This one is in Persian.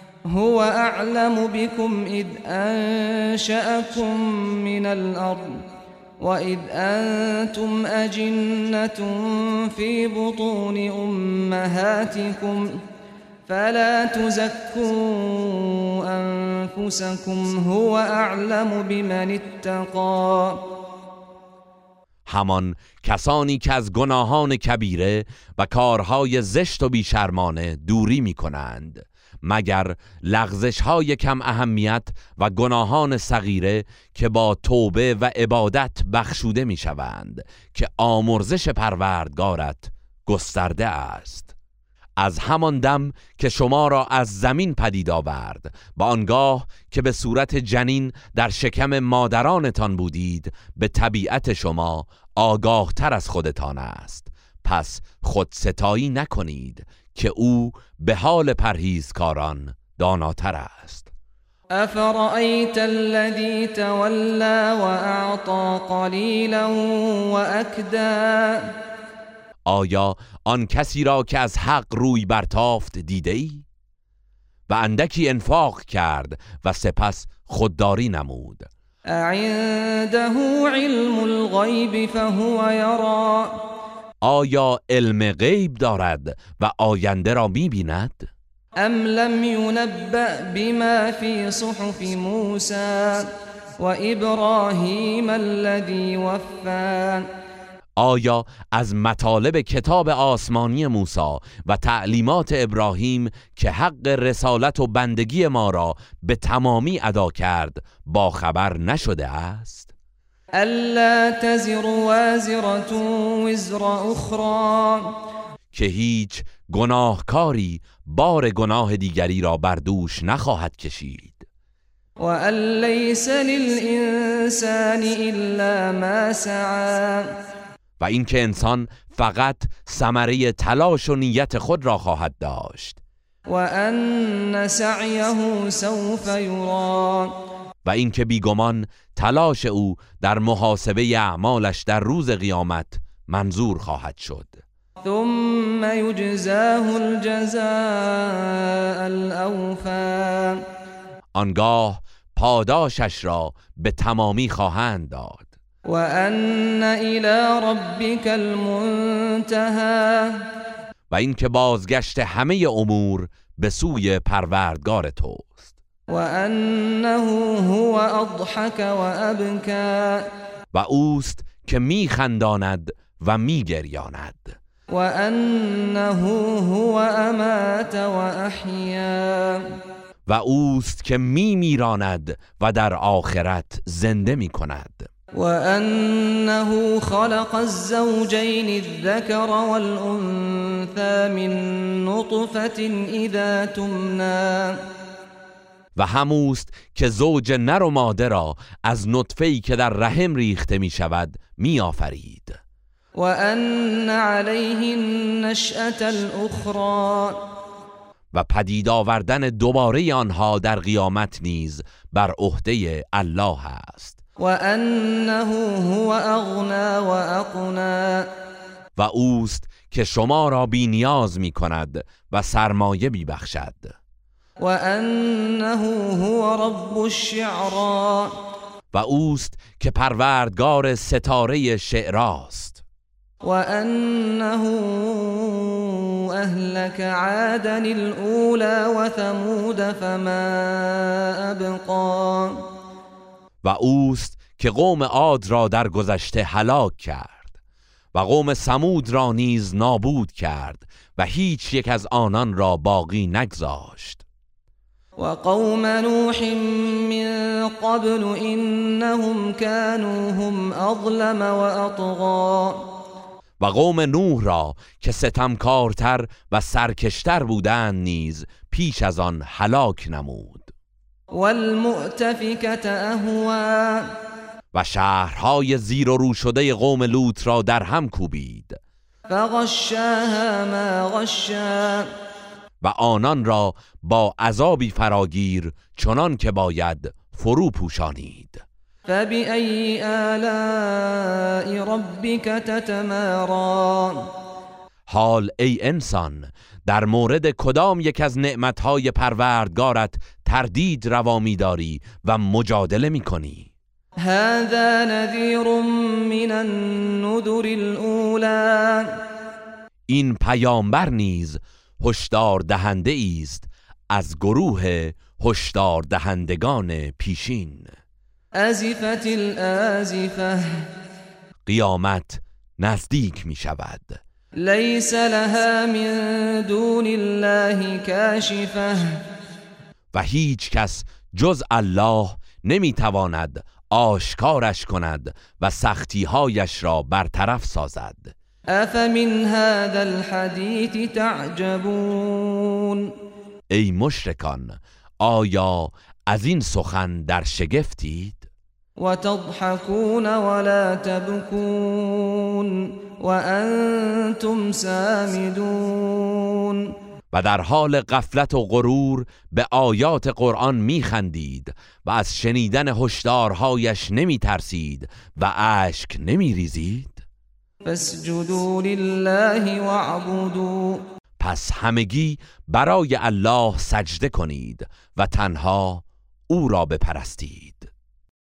هو أعلم بكم إذ أنشأكم من الأرض وإذ أنتم أجنة في بطون أمهاتكم. فلا تزكوا أنفسكم هو أعلم بمن اتقى. همان کسانی که از گناهان کبیره و کارهای زشت و بیشرمانه دوری می کنند مگر لغزش های کم اهمیت و گناهان صغیره که با توبه و عبادت بخشوده می شوند که آمرزش پروردگارت گسترده است. از همان دم که شما را از زمین پدید آورد و آنگاه که به صورت جنین در شکم مادرانتان بودید به طبیعت شما آگاه تر از خودتان است. پس خود ستایی نکنید که او به حال پرهیزکاران داناتر است. أفرأيت الذي تولى وأعطى قليلا وأكدا آیا آن کسی را که از حق روی برتافت دیده ای؟ و اندکی انفاق کرد و سپس خودداری نمود. أعنده علم الغيب فهو يرى آیا علم غیب دارد و آینده را می بیند؟ أم لم ينبأ بما في صحف موسى وإبراهيم الذي وفى آیا از مطالب کتاب آسمانی موسی و تعلیمات ابراهیم که حق رسالت و بندگی ما را به تمامی ادا کرد با خبر نشده است؟ ألا تزر وازرة وزر أخرى که هیچ گناهکاری بار گناه دیگری را بر دوش نخواهد کشید. وأن ليس للإنسان إلا ما سعى و اینکه انسان فقط ثمره تلاش و نیت خود را خواهد داشت. وأن سعيه سوف يرى و اینکه بیگمان تلاش او در محاسبه اعمالش در روز قیامت منظور خواهد شد. ثم يجزاه الجزاء الأوفى آنگاه پاداشش را به تمامی خواهند داد. وأن إلى ربك المنتهى. و اینکه بازگشت همه امور به سوی پروردگار توست. وأنه هو أضحك وأبكى. و اوست که میخنداند و میگریاند. وأنه هو أمات وأحيا. و اوست که میمیراند و در آخرت زنده می‌کند. وأنه خلق الزوجين الذكر والأنثى من نطفة إذا تمنى. و هموست که زوج نر و ماده را از نطفه‌ای که در رحم ریخته می شود می آفرید وأن عليه النشأة الأخرى. و پدید آوردن دوباره آنها در قیامت نیز بر عهده الله است. وأنه هو أغنى وأقنى. و اوست که شما را بی نیاز می کند و سرمایه می بخشد. وأنه هو رب الشعرى. و اوست که پروردگار ستاره شعراست. وأنه أهلك عادا الأولى وثمود فما أبقى. و اوست که قوم عاد را در گذشته هلاک کرد و قوم سمود را نیز نابود کرد و هیچ یک از آنان را باقی نگذاشت. وقوم نوح من قبل إنهم كانوا هم أظلم وأطغى و قوم نوح را که ستمکارتر و سرکشتر بودند نیز پیش از آن هلاک نمود. و شهرهای زیر و رو شده قوم لوط را در هم کوبید. فغشاها ما غشا. و آنان را با عذابی فراگیر چنان که باید فرو پوشانید. فبأي آلاء ربك تتمارى حال ای انسان در مورد کدام یک از نعمتهای پروردگارت تردید روا می‌داری و مجادله می‌کنی؟ هذا نذير من النذر الأولى این پیامبر نیز هشدار دهنده است از گروه هشدار دهندگان پیشین. أزفت الآزفة قیامت نزدیک می شود ليس لها من دون الله كاشفة. و هیچ کس جز الله نمی تواند آشکارش کند و سختیهایش را برطرف سازد. أفمن هذا الحديث تعجبون؟ ای مشرکان آیا از این سخن در شگفتید؟ وتضحكون ولا تبكون. وأنتم سامدون. و در حال غفلت و غرور به آیات قرآن میخندید و از شنیدن هشدارهایش نمی ترسید و اشک نمی ریزید. فاسجدوا لله واعبدوا. پس همگی برای الله سجده کنید و تنها او را بپرستید.